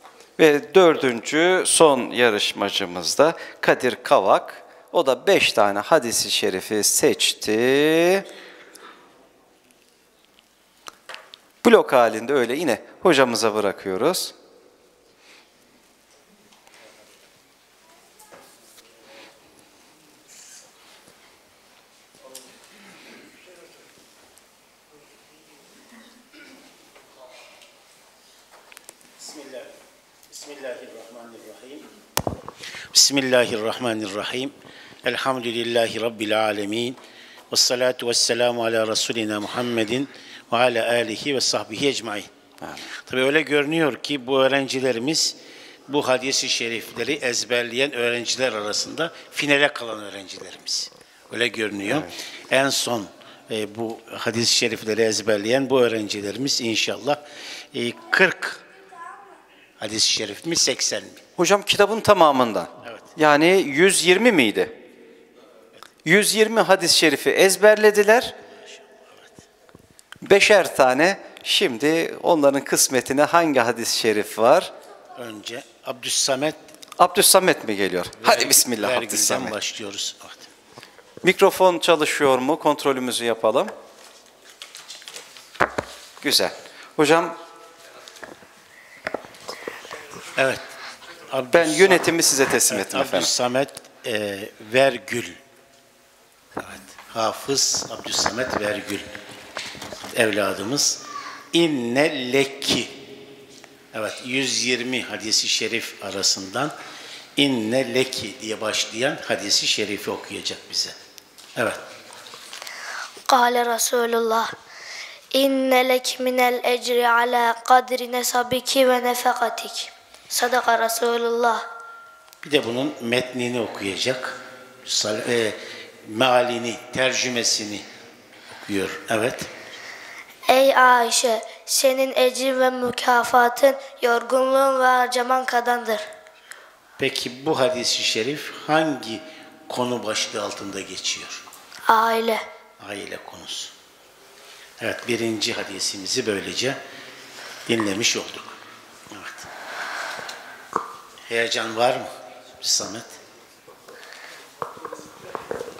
Ve dördüncü son yarışmacımız da Kadir Kavak. O da beş tane hadisi şerifi seçti. Blok halinde öyle yine hocamıza bırakıyoruz. Bismillah. Bismillahirrahmanirrahim. Bismillahirrahmanirrahim. Elhamdülillahi Rabbil alemin. Ve salatu ve selamu ala Resulina Muhammedin ve ala alihi ve sahbihi ecmain. Tabi öyle görünüyor ki bu öğrencilerimiz bu hadisi şerifleri ezberleyen öğrenciler arasında finale kalan öğrencilerimiz. Öyle görünüyor. En son e, bu hadis-i şerifleri ezberleyen bu öğrencilerimiz inşallah e, 40 hadis-i şerif mi 80 mi? Hocam kitabın tamamından. Yani 120 miydi? 120 hadis-i şerifi ezberlediler. Beşer tane. Şimdi onların kısmetine hangi hadis-i şerif var? Önce Abdüssamet Abdüssamet mi geliyor? Hadi Ver- bismillah Vergül'den Abdüssamet. başlıyoruz. Mikrofon çalışıyor mu? Kontrolümüzü yapalım. Güzel. Hocam Evet. Abdus ben yönetimi size teslim ettim Abdus efendim. Samet e, Vergül. Evet. Hafız Abdüssamet Vergül evladımız. İnne lekki. Evet 120 hadisi şerif arasından inne leki diye başlayan hadisi şerifi okuyacak bize. Evet. Kale Resulullah İnne lek minel ecri ala kadri nesabiki ve nefekatik. Sadaka Resulullah. Bir de bunun metnini okuyacak. E, mealini, tercümesini okuyor. Evet. Ey Ayşe, senin ecrin ve mükafatın yorgunluğun ve harcaman kadandır. Peki bu hadisi şerif hangi konu başlığı altında geçiyor? Aile. Aile konusu. Evet birinci hadisimizi böylece dinlemiş olduk. Heyecan var mı? Bir Samet.